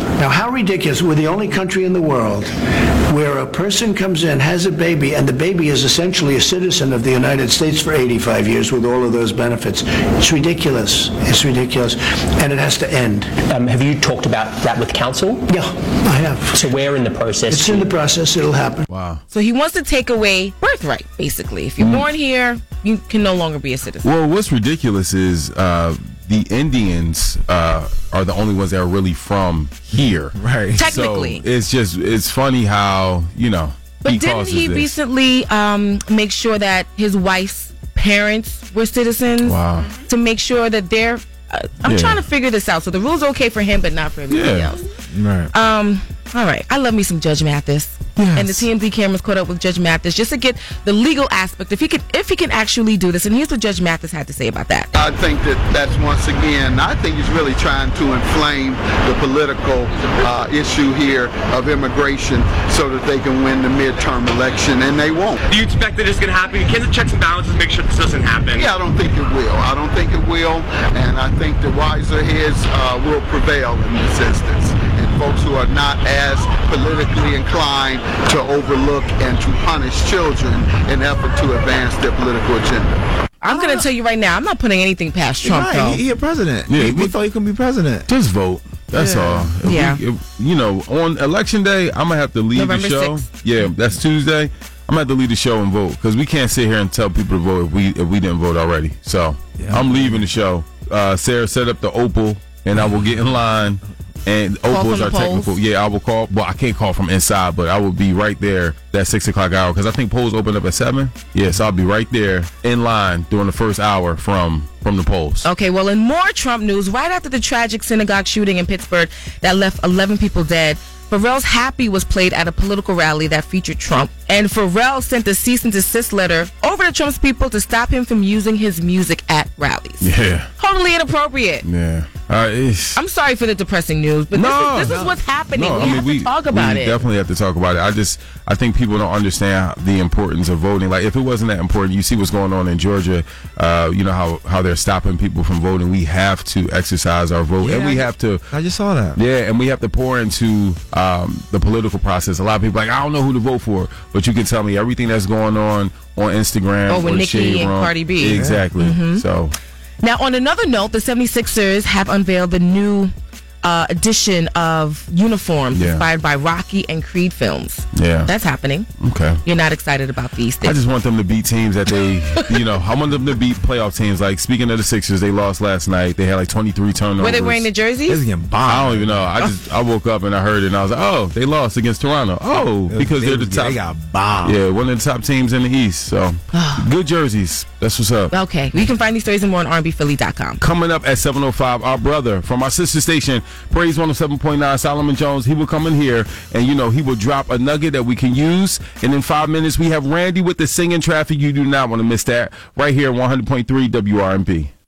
Now, how ridiculous. We're the only country in the world where a person comes in, has a baby, and the baby is essentially a citizen of the United States for 85 years with all of those benefits. It's ridiculous. It's ridiculous. And it has to end. Um, have you talked about that with council? Yeah, I have. So we're in the process. It's in the process. It'll happen. So he wants to take away birthright, basically. If you're born here, you can no longer be a citizen. Well, what's ridiculous is uh, the Indians uh, are the only ones that are really from here. Right. Technically. So it's just it's funny how you know. But didn't causes he this. recently um, make sure that his wife's parents were citizens? Wow. To make sure that they're. Uh, I'm Yeah. trying to figure this out. So the rule's okay for him, but not for everybody Yeah. else. Right. Um, all right. I love me some Judge Mathis. And the TMZ cameras caught up with Judge Mathis just to get the legal aspect. If he could, if he can actually do this, and here's what Judge Mathis had to say about that. I think that that's once again, I think he's really trying to inflame the political uh, issue here of immigration so that they can win the midterm election, and they won't. Do you expect that it's going to happen? Can the checks and balances make sure this doesn't happen? Yeah, I don't think it will. I don't think it will, and I think the wiser heads uh, will prevail in this instance. And folks who are not as politically inclined to overlook and to punish children in effort to advance their political agenda. I'm gonna tell you right now, I'm not putting anything past Trump. Right, though. he, he a president. Yeah, we, he- thought he couldn't be president. Just vote. That's all. If we- Yeah. if- you know, on election day, I'm gonna have to leave November the show. 6th. Yeah, that's Tuesday. I'm gonna have to leave the show and vote because we can't sit here and tell people to vote if we if we didn't vote already. So Yeah. I'm leaving the show. Uh, Sarah set up the Opal, and I will get in line. And Opal from is the our technical. polls. Yeah, I will call. Well, I can't call from inside, but I will be right there that six o'clock hour because I think polls open up at seven. Yeah, so I'll be right there in line during the first hour from from the polls. Okay, well, in more Trump news, right after the tragic synagogue shooting in Pittsburgh that left 11 people dead, Pharrell's Happy was played at a political rally that featured Trump. And Pharrell sent a cease and desist letter over to Trump's people to stop him from using his music at rallies. Yeah, Totally inappropriate. yeah. All right. it's- I'm sorry for the depressing news, but No, this, is, this is no. what's happening. No, we I mean have we to talk about we it. Definitely have to talk about it. I just I think people don't understand the importance of voting. Like if it wasn't that important, you see what's going on in Georgia. Uh, you know how how they're stopping people from voting. We have to exercise our vote, and Yeah, we I- have to. I just saw that. Yeah, and we have to pour into um, the political process. A lot of people are like I don't know who to vote for, but you can tell me everything that's going on on Instagram. Oh, with or Nicki Shade and Room. Cardi B. Mm-hmm. Exactly. So Now, on another note, the 76ers have unveiled the new uh, edition of uniforms Yeah. inspired by Rocky and Creed films. Yeah. That's happening. okay. You're not excited about these I things. just want them to beat teams that they, you know, I want them to beat playoff teams. Like speaking of the Sixers, they lost last night. They had like 23 turnovers. Were they wearing the This is jerseys? getting I bombed. don't even know. I just I woke up and I heard it and I was like, oh, they lost against Toronto. Oh, because They they're the was- They top. got bombed. Yeah, one of the top teams in the East. So good jerseys. That's what's up. Okay. You can find these stories and more on rnbphilly.com. Coming up at 7.05, our brother from our sister station, Praise 107.9, Solomon Jones, he will come in here and, you know, he will drop a nugget that we can use. And in five minutes, we have Randy with the singing traffic. You do not want to miss that right here at 100.3 WRMP.